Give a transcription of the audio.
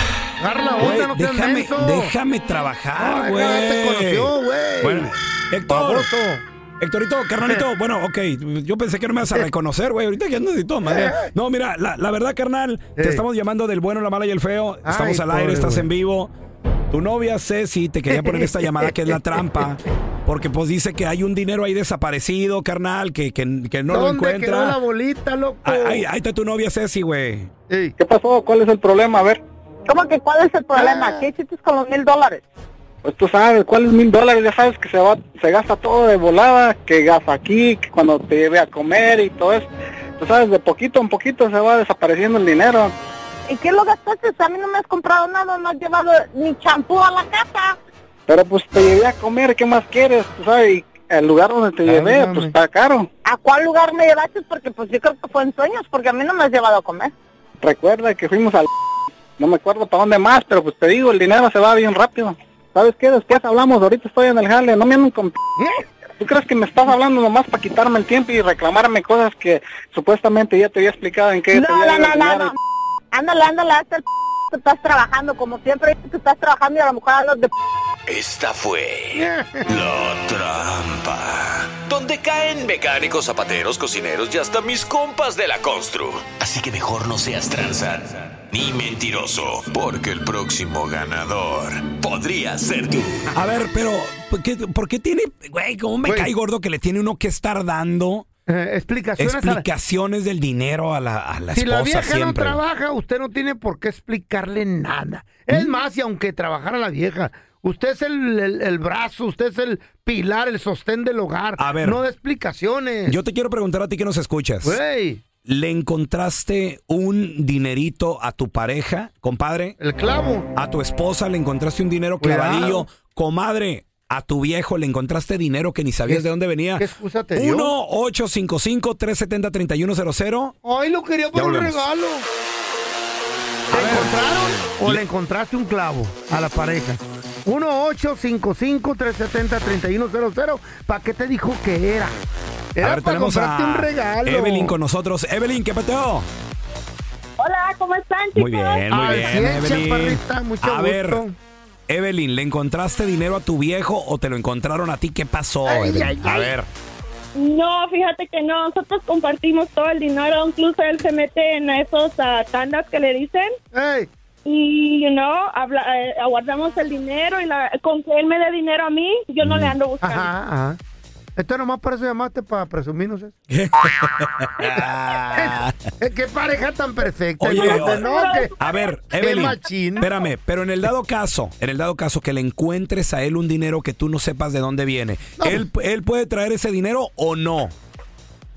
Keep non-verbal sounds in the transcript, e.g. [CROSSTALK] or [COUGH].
Agarra la Güey, onda, no seas déjame, menso. déjame trabajar, Ah, güey. ya te conoció, güey. Bueno, Héctor. Baboso. Héctorito, [LAUGHS] carnalito, bueno, ok, yo pensé que no me Eh. vas a reconocer, güey, ahorita que andas y toma. madre. No, mira, la, la verdad, carnal, te Eh. estamos llamando del bueno, la mala y el feo. Estamos Ay, al aire, pobre, estás güey. en vivo. Tu novia Ceci te quería poner esta llamada que es [LAUGHS] la trampa, porque pues dice que hay un dinero ahí desaparecido, carnal, que, que, que no lo ¿Dónde encuentra. quedó la bolita, loco? Ah, ahí, ahí está tu novia Ceci, güey. ¿Qué pasó? ¿Cuál es el problema? A ver. Ah. ¿Cómo que cuál es el Ah. problema? ¿Qué hiciste con los mil dólares? Pues tú sabes, ¿cuál es mil dólares? Ya sabes que se va, se gasta todo de volada, que gasta aquí, que cuando te lleve a comer y todo eso. Tú sabes, de poquito en poquito se va desapareciendo el dinero. ¿Y qué lo gastaste? A mí no me has comprado nada, no has llevado ni champú a la casa. Pero pues te llevé a comer, ¿qué más quieres? Tú sabes, y el lugar donde te llevé, Cálmame. pues está caro. ¿A cuál lugar me llevaste? Porque pues yo creo que fue en sueños, porque a mí no me has llevado a comer. Recuerda que fuimos al... [LAUGHS] No me acuerdo para dónde más, pero pues te digo, el dinero se va bien rápido. ¿Sabes qué? Después hablamos, ahorita estoy en el jale, no me anden con... p- ¿Tú crees que me estás hablando nomás para quitarme el tiempo y reclamarme cosas que supuestamente ya te había explicado en qué... te No, no, había ido no, el no, dinero? no. Ándale, ándale, hasta el p- que estás trabajando, como siempre dices que estás trabajando y a lo mejor hablas de p- Esta fue [LAUGHS] La Trampa, donde caen mecánicos, zapateros, cocineros y hasta mis compas de la Constru. Así que mejor no seas tranza ni mentiroso, porque el próximo ganador podría ser tú. A ver, pero ¿por qué, por qué tiene, güey, cómo me cae gordo que le tiene uno que estar dando Eh, explicaciones a la- explicaciones del dinero a la, a la si esposa la vieja no siempre? trabaja, usted no tiene por qué explicarle nada. ¿Mm? Es más, y aunque trabajara la vieja, usted es el, el- el brazo, usted es el pilar, el sostén del hogar. A ver. No de explicaciones. Yo te quiero preguntar a ti que nos escuchas. Güey. ¿Le encontraste un dinerito a tu pareja, compadre? El clavo. A tu esposa le encontraste un dinero Cuidado. clavadillo. Comadre, a tu viejo le encontraste dinero que ni sabías de dónde venía. ¿Qué excusa te dio? 1-855-370-3100. Ay, lo quería Ya por un volvemos. regalo. ¿Te encontraron o le encontraste un clavo a la pareja? 1-855-370-3100. ¿Para qué te dijo que era? Era A ver, para tenemos comprarte a un regalo. Evelyn con nosotros. Evelyn, ¿qué pateo? Hola, ¿cómo están, chicos? Muy bien, muy Al bien, cien, Evelyn. chaparrita, mucho a gusto. ver, Evelyn, ¿le encontraste dinero a tu viejo o te lo encontraron a ti? ¿Qué pasó, Ay, Evelyn? ay, A ay. ver, [LAUGHS] No, fíjate que no, nosotros compartimos todo el dinero, incluso él se mete en esos ah, tandas que le dicen. Y, you know, habla, eh, aguardamos el dinero y la- con que él me dé dinero a mí, yo no le ando buscando. Mm. Ajá, ajá. Esto nomás parece llamarte para presumirnos. [LAUGHS] ¿eh? Eh, ¿Qué pareja tan perfecta? Oye, fíjate, o- ¿no? Que- a ver, qué Evelyn, machín. espérame, pero en el dado caso, en el dado caso que le encuentres a él un dinero que tú no sepas de dónde viene, ¿él, pues. ¿él puede traer ese dinero o no?